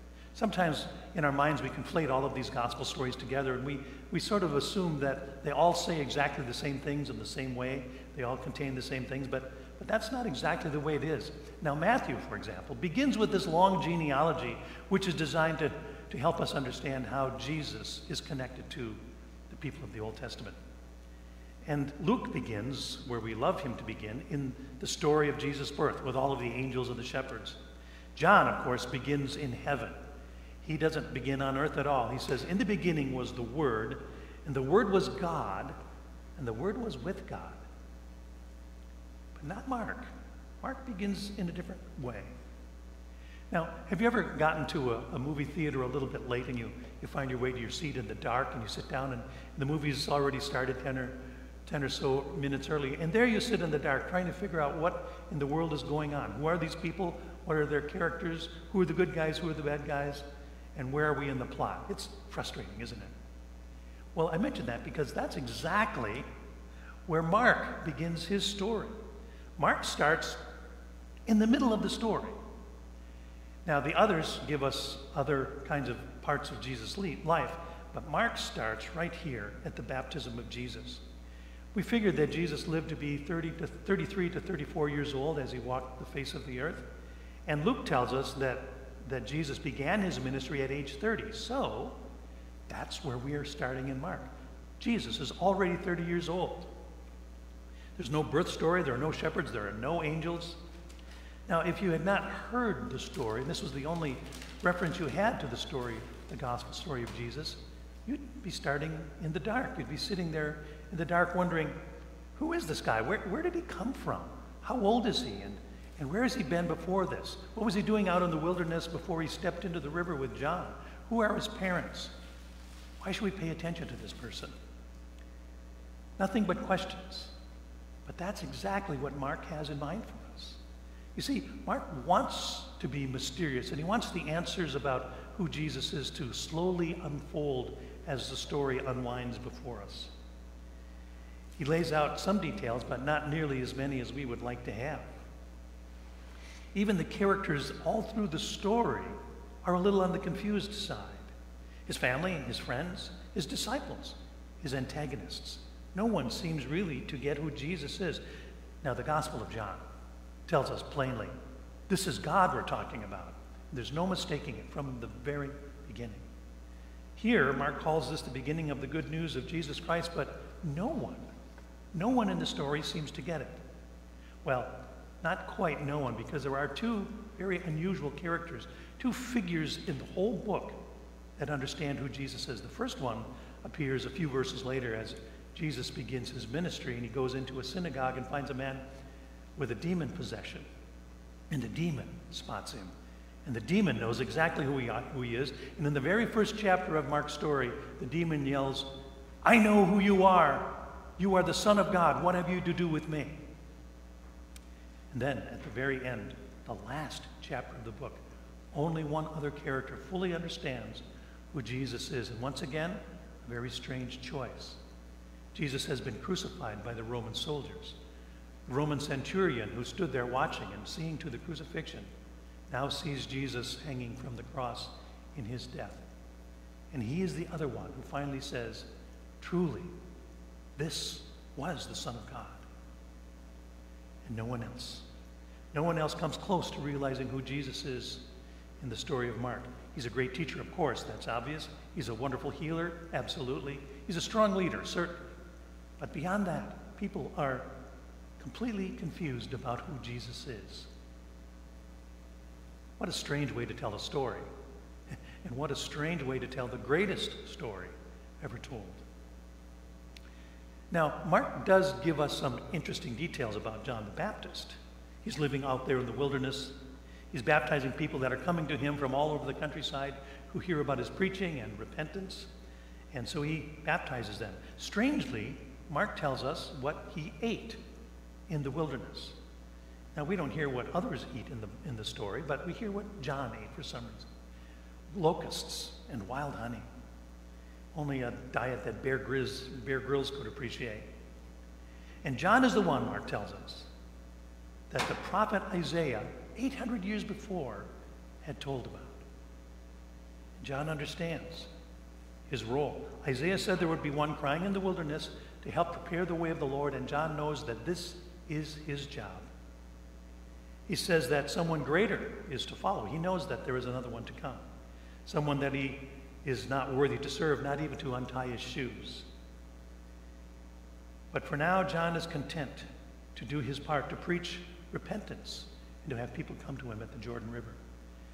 Sometimes in our minds we conflate all of these gospel stories together and we, we sort of assume that they all say exactly the same things in the same way, they all contain the same things, but, but that's not exactly the way it is. Now, Matthew, for example, begins with this long genealogy which is designed to, to help us understand how Jesus is connected to the people of the Old Testament. And Luke begins, where we love him to begin, in the story of Jesus' birth with all of the angels and the shepherds. John, of course, begins in heaven he doesn't begin on earth at all. He says, In the beginning was the Word, and the Word was God, and the Word was with God. But not Mark. Mark begins in a different way. Now, have you ever gotten to a, a, movie theater a little bit late and you, you find your way to your seat in the dark and you sit down and the movie's already started 10 or, 10 or so minutes early, and there you sit in the dark trying to figure out what in the world is going on. Who are these people? What are their characters? Who are the good guys? Who are the bad guys? And where are we in the plot? It's frustrating, isn't it? Well, I mention that because that's exactly where Mark begins his story. Mark starts in the middle of the story. Now, the others give us other kinds of parts of Jesus' life, but Mark starts right here at the baptism of Jesus. We figured that Jesus lived to be 30 to 33 to 34 years old as he walked the face of the earth. And Luke tells us that that Jesus began his ministry at age 30. So that's where we are starting in Mark. Jesus is already 30 years old. There's no birth story, there are no shepherds, there are no angels. Now, if you had not heard the story, and this was the only reference you had to the story, the gospel story of Jesus, you'd be starting in the dark. You'd be sitting there in the dark wondering, who is this guy? Where, where did he come from? How old is he? And and where has he been before this? What was he doing out in the wilderness before he stepped into the river with John? Who are his parents? Why should we pay attention to this person? Nothing but questions. But that's exactly what Mark has in mind for us. You see, Mark wants to be mysterious, and he wants the answers about who Jesus is to slowly unfold as the story unwinds before us. He lays out some details, but not nearly as many as we would like to have. Even the characters all through the story are a little on the confused side. His family, his friends, his disciples, his antagonists. No one seems really to get who Jesus is. Now, the Gospel of John tells us plainly this is God we're talking about. There's no mistaking it from the very beginning. Here, Mark calls this the beginning of the good news of Jesus Christ, but no one, no one in the story seems to get it. Well, not quite known because there are two very unusual characters, two figures in the whole book that understand who Jesus is. The first one appears a few verses later as Jesus begins his ministry and he goes into a synagogue and finds a man with a demon possession. And the demon spots him. And the demon knows exactly who he, who he is. And in the very first chapter of Mark's story, the demon yells, I know who you are. You are the Son of God. What have you to do with me? And then at the very end, the last chapter of the book, only one other character fully understands who Jesus is. And once again, a very strange choice. Jesus has been crucified by the Roman soldiers. The Roman centurion who stood there watching and seeing to the crucifixion now sees Jesus hanging from the cross in his death. And he is the other one who finally says, Truly, this was the Son of God. And no one else. No one else comes close to realizing who Jesus is in the story of Mark. He's a great teacher, of course, that's obvious. He's a wonderful healer, absolutely. He's a strong leader, certainly. But beyond that, people are completely confused about who Jesus is. What a strange way to tell a story. And what a strange way to tell the greatest story ever told. Now, Mark does give us some interesting details about John the Baptist. He's living out there in the wilderness. He's baptizing people that are coming to him from all over the countryside who hear about his preaching and repentance. And so he baptizes them. Strangely, Mark tells us what he ate in the wilderness. Now, we don't hear what others eat in the, in the story, but we hear what John ate for some reason locusts and wild honey. Only a diet that Bear Grylls, Bear Grylls could appreciate. And John is the one, Mark tells us, that the prophet Isaiah, 800 years before, had told about. John understands his role. Isaiah said there would be one crying in the wilderness to help prepare the way of the Lord, and John knows that this is his job. He says that someone greater is to follow. He knows that there is another one to come, someone that he is not worthy to serve, not even to untie his shoes. But for now, John is content to do his part to preach repentance and to have people come to him at the Jordan River.